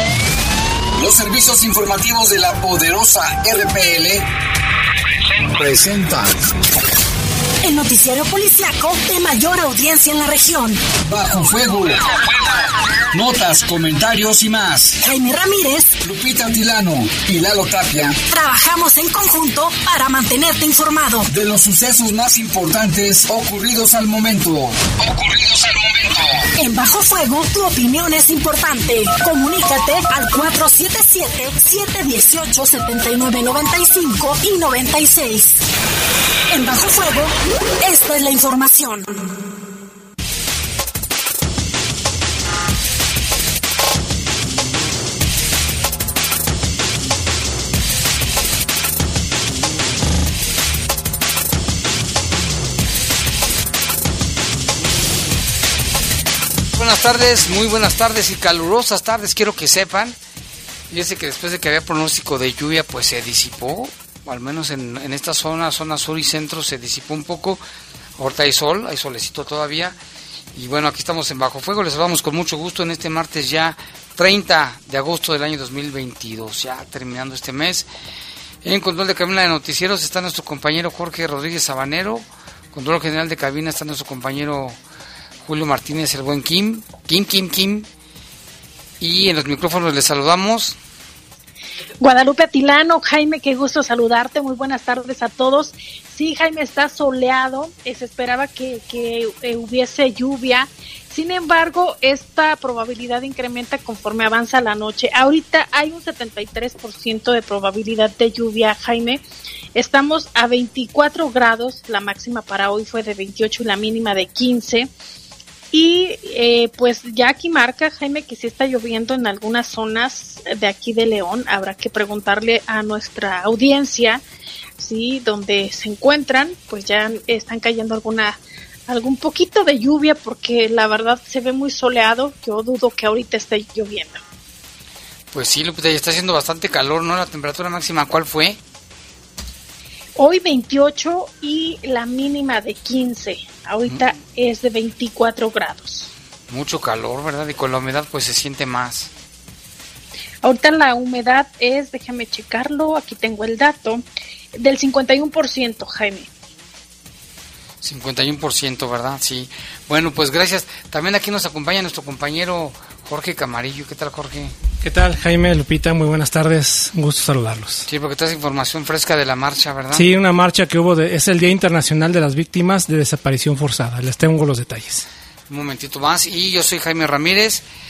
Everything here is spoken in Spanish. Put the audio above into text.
servicios informativos de la poderosa RPL presentan el noticiario policiaco de mayor audiencia en la región. Bajo fuego. Notas, comentarios y más. Jaime Ramírez, Lupita Tilano y Lalo Tapia. Trabajamos en conjunto para mantenerte informado de los sucesos más importantes ocurridos al momento. Ocurridos al momento. En Bajo Fuego, tu opinión es importante. Comunícate al 477-718-7995 y 96. En Bajo Fuego, esta es la información. Buenas tardes, muy buenas tardes y calurosas tardes, quiero que sepan. Fíjense que después de que había pronóstico de lluvia, pues se disipó al menos en, esta zona, zona sur y centro, se disipó un poco. Ahorita hay sol, hay solecito todavía. Y bueno, aquí estamos en Bajo Fuego. Les saludamos con mucho gusto en este martes ya 30 de agosto del año 2022, ya terminando este mes. En control de cabina de noticieros está nuestro compañero Jorge Rodríguez Sabanero. Control general de cabina está nuestro compañero Julio Martínez, el buen Kim. Kim, Kim, Kim. Y en los micrófonos les saludamos Guadalupe Atilano, Jaime, qué gusto saludarte, muy buenas tardes a todos. Sí, Jaime, está soleado, eh, se esperaba que, eh, hubiese lluvia, sin embargo, esta probabilidad incrementa conforme avanza la noche. Ahorita hay un 73% de probabilidad de lluvia, Jaime. Estamos a 24 grados, la máxima para hoy fue de 28 y la mínima de 15. Y eh, pues ya aquí marca, Jaime, que si está lloviendo en algunas zonas de aquí de León. Habrá que preguntarle a nuestra audiencia, ¿sí? Donde se encuentran, pues ya están cayendo alguna algún poquito de lluvia porque la verdad se ve muy soleado. Yo dudo que ahorita esté lloviendo. Pues sí, Lupita, ya está haciendo bastante calor, ¿no? La temperatura máxima, ¿cuál fue? Hoy 28 y la mínima de 15. Ahorita mm. es de 24 grados. Mucho calor, ¿verdad? Y con la humedad pues se siente más. Ahorita la humedad es, déjame checarlo, aquí tengo el dato, del 51%, Jaime. 51%, ¿verdad? Sí. Bueno, pues gracias. También aquí nos acompaña nuestro compañero Jorge Camarillo. ¿Qué tal, Jorge? ¿Qué tal, Jaime, Lupita? Muy buenas tardes. Un gusto saludarlos. Sí, porque traes información fresca de la marcha, ¿verdad? Sí, una marcha que hubo, de, es el Día Internacional de las Víctimas de Desaparición Forzada. Les tengo los detalles. Un momentito más. Y yo soy Jaime Ramírez.